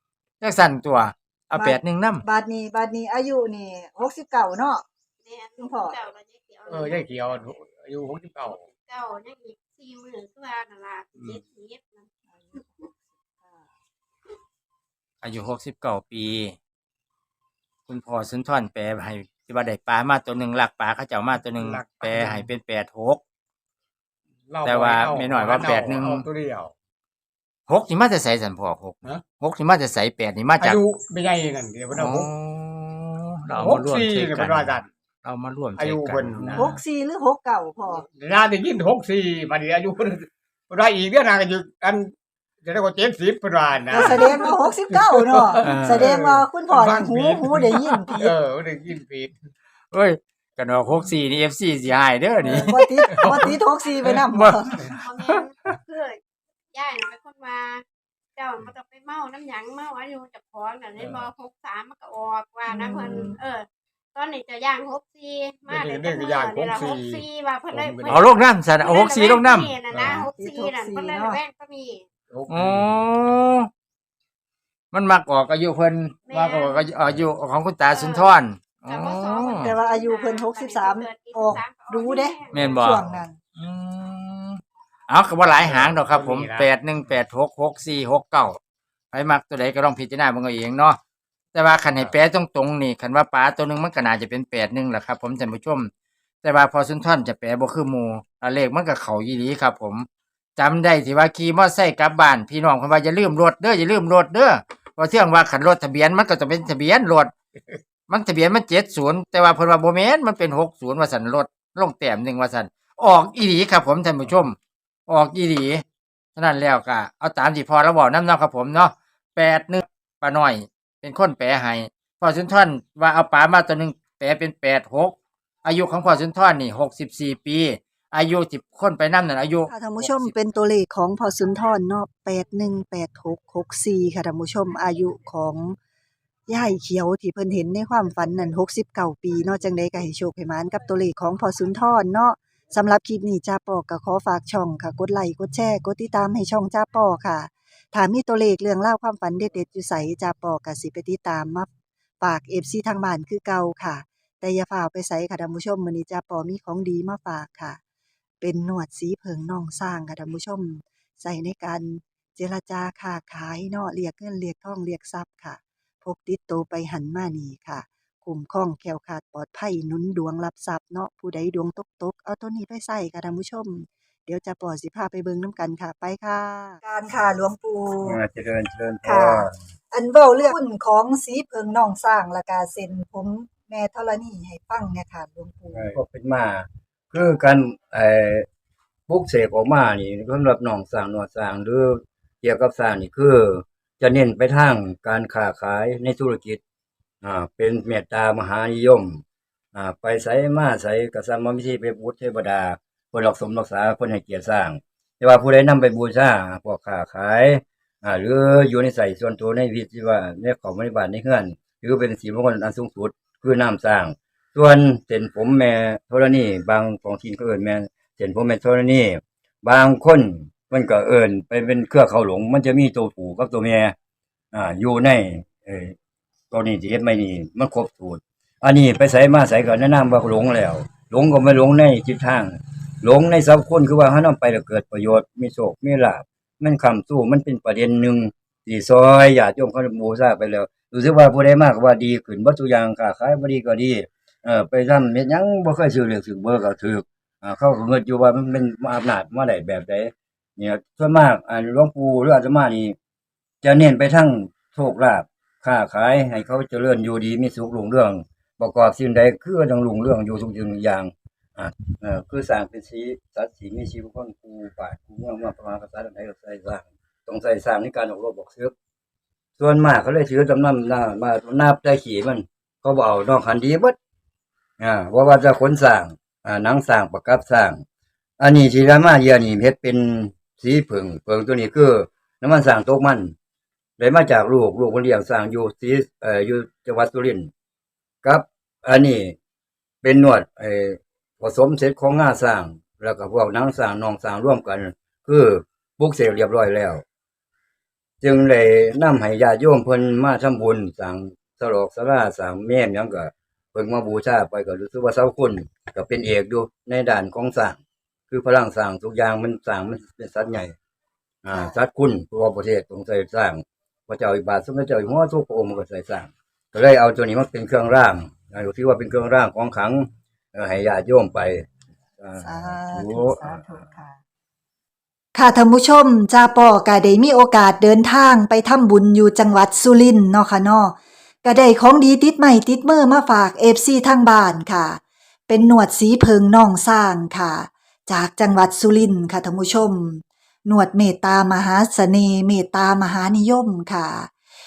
จักสั่นตัวเอาแปดหนึ่งนำบาดนี้บาดนี้อายุนี่หกสิบเก้าเนาะแม่นคุณพ่อเก้าแล้วจะเกี่ยวเออยายเขียวอายุหกสิบเก้าเก้ายังอีกสี่หมื่นคือว่านั่นล่ะเจ็ดสิบนะอายุ69ปี คุณพ่อสุนทรแปลให้ที่ว่าได้ปลามาตัวหนึ่งลักปลาเขาเจ้ามาตัวหนึ่งแปลให้เป็นแปดหกเล่แต่ว่าปเอไม่น้อยว่าเแปดหนึ่ง เอาตัวเดียว หกนี่มาจะใส่สันพ่อหกฮะ หกนี่มาจะใส่แปดนี่มาอาจากยุไม่ใหญ่นั่นเดี๋ยวเพิ่นเอาอ๋อหกเราเอาหมากร่วมสี่ใช้เนี่ยกัเพิ่นนว่าจัน เรามาร่วมอายุใช้เพิ่กันนนะ หกสี่หรือหกเก้าพ่อน่าได้ยินหกสี่มาดีอายุเพิ่นได้อีกเดือนหน้าก็อยู่อัน จะได้กว่าเจ็ดสิบเพิ่นว่านะก็แสดงว่าหกสิบเก้าเนาะเออ แสดงว่าคุณพ่อฟังหูผิด หูได้ยินผิดเออได้ยินผิดเฮ้ยกันออกหกสี่นี่เอฟซีสิหายเด้อนี่ บ่ติดบ่ติดหกสี่ไปนำบ่บ่ บ่แม่นคือย่ายน่ะเป็นคนว่าเจ้ามันต้องไปเมาน้ำหยังเมาอายุเจะพร้าขอน่ะในบ่หกสามมันก็ออกว่านะเพิ่นเออ ตอนนี้จะย่างหกสี่มาได้จักมื้อนี่ล่ะหกสี่ว่าเพิ่นได้เอาลงน้ำสันเอาหกสี่ลงน้ำนี่นะนะหกสี่นั่นเพิ่นเลยระแวงก็มี หกอ๋อ มันมักออกอายุเพิ่นแม่มักออกอายุของคุณตาสุนทรอ๋อ แต่ว่าสองมันแต่ว่าอายุเพิ่น63ออกดูเด้แม่นบ่ ช่วงนั้นอืเอาก็บ่หลายหางดอกครับ ผมมีละแปดหนึ่งแปดหกหกสี่หกเก้าไปมักตัวใดก็ลองพิจารณาเบิ่งเอาเองเนาะแต่ว่าคันให้แปะตรงๆนี่คันว่าปลาตัวหนึงมันก็น่าจะเป็นแปดหนึ่งแหละครับ ผมท่านผู้ชม แต่ว่าพอสุนทรจะแปลบ่คือหมู่อะเลขมันก็เข้าอีหลีครับ ผม จำได้ที่ว่าขี่มอไซค์กลับบ้านพี่น้องเพิ่นว่าอย่าลืมรถเด้ออย่าลืมรถเด้อพราเที่ยงว่าคันรถทะเบียนมันก็จะเป็นทะเบียนรถมันทะเบียนมัน70แต่ว่าเพิ่นว่าบ่แม่นมันเป็น60ว่าซั่นรถลงแต้มหนึ่งว่าซั่นออกอีหลีครับผมท่านผู้ชม ออกอีหลีฉะนั้นแล้วก็เอาตามที่พอเราบอกน้ำเนาะครับผมเนาะ81ป้าน้อย เป็นคนแปลให้พอสุนทรว่าเอาปลามาตัวหนึ่งแปลเป็น86อายุของพอสุนทรนี่หกสิบสี่ปี อายุที่คนไปนั่นนั่นอายุค่ะท่านผู้ชมเป็นตัวเลขของพอสุนทรเนาะ818664ค่ะท่านผู้ชมอายุของยายเขียวที่เพิ่นเห็นในความฝันนั่น69ปีเนาะจังได๋ก็ให้โชคให้หมานกับตัวเลขของพอสุนทรเนาะสำหรับคลิปนี้จ้าปอก็ขอฝากช่องค่ะ กดไลค์กดแชร์กดติดตามให้ช่องจ้าปอค่ะถ้ามีตัวเลขเรื่องเล่าวความฝันเด็ดๆอยู่ไสจ้าปอก็สิไปติดตามมาฝาก FC ทางบ้านคือเก่าค่ะ แต่อย่าฝ่าไปไสค่ะท่านผู้ชมมื้อนี้จ้าปอมีของดีมาฝากค่ะ เป็นหนวดสีเผิงน่องสร้างค่ะท่านผู้ชมใส่ในการเจรจาค้าขายเนาะเรียกเงินเรียกทองเรียกทรัพย์ค่ะ พกติดตัวไปหันมานี่ค่ะคุ้มครองแคล้วคลาดปลอดภัยหนุนดวงรับทรัพย์เนาะผู้ใดดวงตกตกๆเอาตัวนี้ไปใส่ค่ะท่านผู้ชม เดี๋ยวจะปล่อยสิพาไปเบิ่งน้ำกันค่ะ ไปค่ะ การค่ะหลวงปู่อ่าเจริญเจริญพค่ะรอันเว้าเรื่องหุ้นของสีเพิงน่องสร้างและกาเซ็นผมแม่ธรณีให้ฟังเนี่ยค่ะหลวงปู่ก็เป็นมา คือการไอ้ปลุกเสกออกมานี่สำหรับหนองสร้างหนวดสร้างหรือเกี่ยวกับสร้างนี่คือ จะเน้นไปทางการค้าขายในธุรกิจอ่าเป็นเมตตามหานิยมอ่าไปใส่มาใส่กริย์มมิธีไปบูชเทวดาคนรักสมรักษาคนให้เกียรติสร้าง แต่ว่าผู้ใดนำไปบูชาพวกค้าขายอ่าหรืออยู่ในใส่ส่วนตัวในวิธีว่าในของบริบาลในเฮือน หรือเป็นสีมงคลอันสูงสุดคือน้ำสร้าง ส่วนเส้นผมแม่ธรณีบางของทีนก็เอิ้นแม่เส้นผมแม่ธรณีบางคนมันก็เอิ้นไปเป็นเครือเขาหลง มันจะมีตัวผูกับตัวแม่อ่าอยู่ในเออตัวนี้ที่เฮ็ดไม่นี่มันครบสูตรอันนี้ไปใส่มาใส่ก็แนะนำว่าหลงแล้ว หลงก็ไม่หลงในจิตทาง หลงในสัพคนคือว่าเฮานำไปแล้วเกิดประโยชน์มีโชคมีลาภมันคำสู้มันเป็นประเด็นหนึ่งที่ซอยญาติโยมเขาบูชาไปแล้วรู้สึกว่าผู้ใดมากว่าดีขึ้นบ่ทุอย่างค้าขายบ่ดีก็ดี เออไปทำเฮ็ดหยังบ่เคยซื้อเลือกซื้อเบอร์ก็ถูกอ่าเขาก็เงินอยู่ว่ามันเป็นอำนาจมาได้แบบใดเนี่ยส่วนมากอ่าหลวงปู่หรืออาตมานี่จะเน้นไปทั้งโชคลาภค้าขายให้เขาเจริญอยู่ดีมีสุขรุ่งเรื่อง ประกอบสิ่งใดคือต้องรุ่งเรื่องอยู่ทุกสิ่งทุกอย่างอ่าเออคือสร้างเป็นสีสัตว์สีมีชีวิตคนกูป่ากูเมืองมาประมาณภาษาใดก็ใส่สร้างต้องใส่สร้างในการออกรบบอกซื้อส่วนมากเขาเลยถือจำนำหน้ามานับได้ขี่มัน เขาบเอานอกคันดีเบิด อ่าว่าว่าจะขนสร้างอ่าหนังสร้างประกับสร้าง อันนี้ที่รามาเยียนี่เฮ็ดเป็นสีผึ่งเผงตัวนี้คือน้ำมันสร้างตกมันได้มาจากลูกลูกคนเลี้ยงสร้างอยู่สีเอ่ออยู่จังหวัดสุรินทร์ครับ อันนี้เป็นนวดไอ้ผสมเสร็จของงาสร้าง แล้วก็พวกนังสร้างนองสร้างร่วมกัน คือปลุกเสกเรียบร้อยแล้ว จึงเลยนำให้ญาติโยมเพิ่นมาทำบุญสร้างสลอกสลาสร้างแม่มยังก็ พิ่งมาบูชาไปก็รู้สึกว่าเสาคุณก็เป็นเอกอยู่ในด้านของสร้าง คือพลังสร้างทุกอย่างมันสร้างมันเป็นสัตว์ใหญ่ อ่าสัตว์คุณตัวประเทศต้องใส่สร้างพระเจ้าอิบาทสมเด็จเจ้าอยู่หัวทุกพระองค์มันก็ใส่สร้าง ก็เลยเอาตัวนี้มาเป็นเครื่องร่างอ่าที่ว่าเป็นเครื่องร่างของขลังเอ่อให้ญาติโยมไปอ่าสาธุธุสาธุค่ะค่ะท่านผู้ชมจ้าปอก็ได้มีโอกาสเดินทางไปทำบุญอยู่จังหวัดสุรินทร์เนาะค่ะเนาะ ก็ได้ของดีติดใหม่ติดมือมาฝากเอฟซีทางบ้านค่ะ เป็นหนวดสีเพิงน่องสร้างค่ะ จากจังหวัดสุรินทร์ค่ะท่านผู้ชม หนวดเมตตามหาเสน่ห์เมตตามหานิยมค่ะ